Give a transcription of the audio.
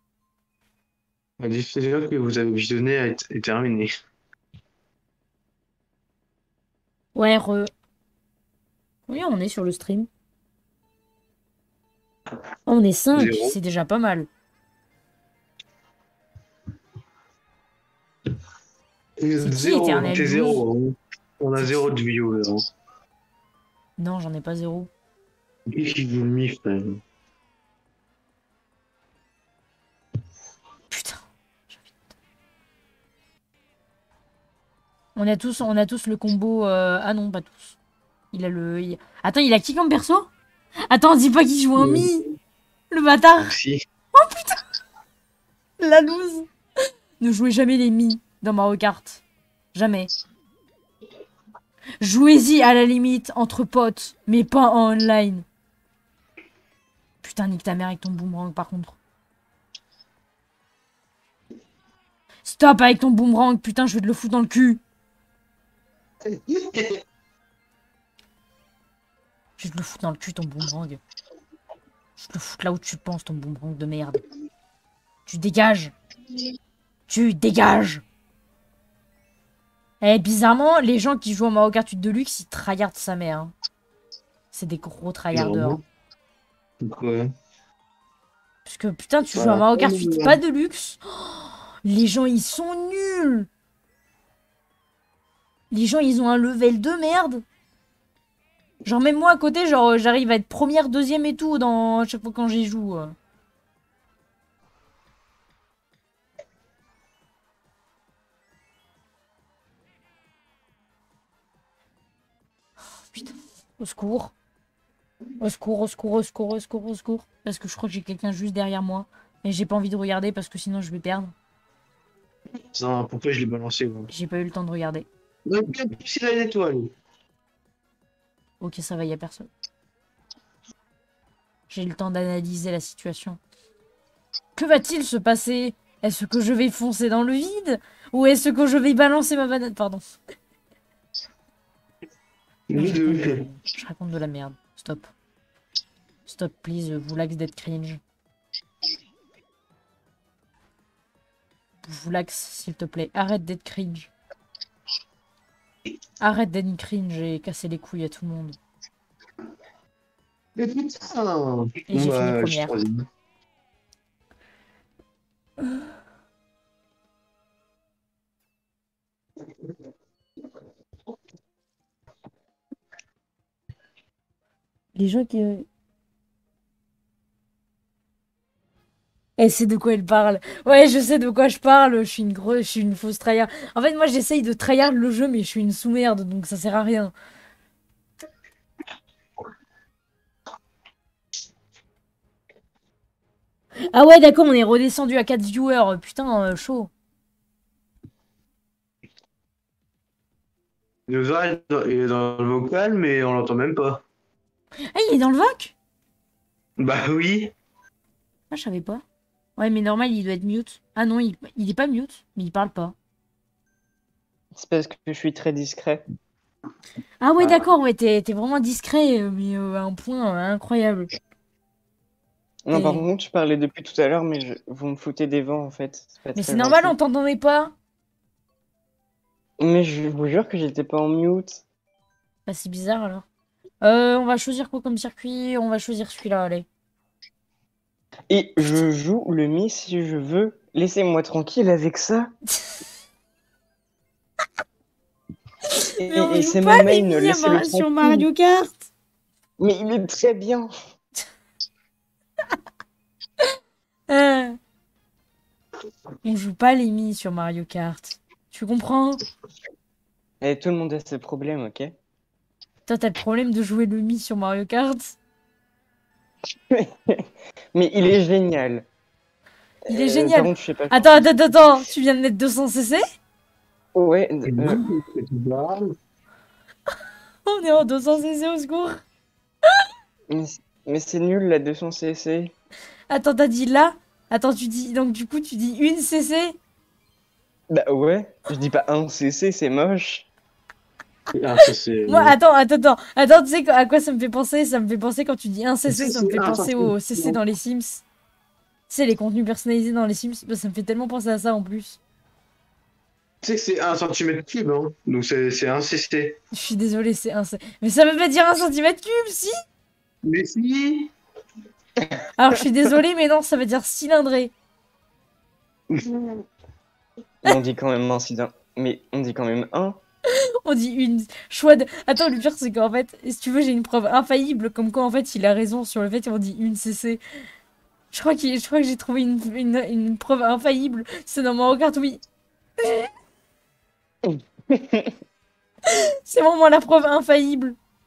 La diffusion que vous avez visionnée est, est terminée. Ouais, re... Combien on est sur le stream? On est 5, Zéro. c'est déjà pas mal. qui, Éternel t'es zéro. hein. On a C'est zéro de viewers. hein. Non, j'en ai pas zéro. Vous mif, frère Putain. On a tous, on a tous le combo. euh, Ah non, pas tous. Il a le. il- Attends, il a qui comme perso? Attends, dis pas qu'il joue en mi Le bâtard Si. La loose Ne jouez jamais les mi dans Mario Kart. Jamais. Jouez-y à la limite entre potes, mais pas en online. Putain, nique ta mère avec ton boomerang par contre. Stop avec ton boomerang, putain, je vais te le foutre dans le cul. Je vais te le foutre dans le cul, ton boomerang. Je te le foutre là où tu penses, ton boomerang de merde. Tu dégages. Tu dégages. Eh, bizarrement, les gens qui jouent à Mario Kart 8 Deluxe, ils tryhardent sa mère. hein. C'est des gros tryharders. Parce que putain, tu joues à Mario Kart 8 pas Deluxe. Oh, les gens, ils sont nuls. Les gens, ils ont un level de merde. Genre, même moi à côté, genre, j'arrive à être première, deuxième et tout dans chaque fois quand j'y joue. euh. Oh, Putain, au secours. Au secours, au secours, au secours, au secours, au secours. Parce que je crois que j'ai quelqu'un juste derrière moi. Et j'ai pas envie de regarder parce que sinon je vais perdre. Pourquoi je l'ai balancé J'ai pas eu le temps de regarder. C'est la étoile. Ok, ça va, y a personne. J'ai eu le temps d'analyser la situation. Que va-t-il se passer? Est-ce que je vais foncer dans le vide? Ou est-ce que je vais balancer ma banane? Pardon. Je raconte de la merde. Stop. Stop, please. Vous lax d'être cringe. Vous lax, s'il te plaît. Arrête d'être cringe. Arrête d'être cringe et casser les couilles à tout le monde. Mais putain Et j'ai fini Bah, je suis première. troisième. Les gens qui. Elle sait de quoi elle parle. Ouais, je sais de quoi je parle. Je suis une grosse, je suis une fausse tryhard. En fait, moi, j'essaye de tryhard le jeu, mais je suis une sous-merde, donc ça sert à rien. Ah ouais, d'accord, on est redescendu à 4 viewers. Putain, euh, chaud. Le il est dans le vocal, mais on l'entend même pas. Ah, il est dans le voc? Bah oui. Ah, je savais pas. Ouais, mais normal, il doit être mute. Ah non, il, il est pas mute, mais il parle pas. C'est parce que je suis très discret. Ah ouais, Ah. d'accord, ouais, t'es t'es vraiment discret, euh, mais euh, à un point euh, incroyable. Non, par contre, je parlais depuis tout à l'heure, mais je- vous me foutez des vents en fait. Mais c'est normal, on t'entendait pas. Mais je vous jure que j'étais pas en mute. Bah, c'est bizarre alors. Euh, on va choisir quoi comme circuit? On va choisir celui-là, allez. Et je joue le Mi si je veux. Laissez-moi tranquille avec ça. Et, c'est les main, laissez-le Mar- sur. Mario Kart. Mais il est très bien. Euh. On joue pas les mi sur Mario Kart. Tu comprends? Et tout le monde a ses problèmes, ok? Toi, t'as le problème de jouer le mi sur Mario Kart? Mais il est génial. Il est Euh, génial. par contre, je sais pas. Attends, attends, attends, attends. Tu viens de mettre 200 cc? Ouais, euh. On est en 200 cc au secours. mais, c'est nul la 200 cc. Attends, t'as dit là? Attends, tu dis. Donc, du coup, tu dis une cc? Bah ouais, je dis pas 1 cc, c'est moche. Ah, ça. Moi, attends, attends, attends, attends, tu sais à quoi ça me fait penser? Ça me fait penser quand tu dis un CC, Si, ça me fait penser au CC dans les Sims. Tu sais, les contenus personnalisés dans les Sims, bah, ça me fait tellement penser à ça en plus. Tu sais que c'est 1 cm cube, hein. Donc c'est c'est un CC. Je suis désolée, c'est un... Mais ça veut pas dire un centimètre cube, si? Mais si Alors, je suis désolée, mais non, ça veut dire cylindré. Mais on dit quand même un cylindre. Mais on dit quand même un. On dit une choix de... Attends, le pire, c'est qu'en fait, si tu veux, j'ai une preuve infaillible, comme quoi, en fait, il a raison sur le fait qu'on dit une CC. Je crois, qu'il- je crois que j'ai trouvé une, une, une preuve infaillible. C'est dans mon regard, oui. C'est vraiment la preuve infaillible.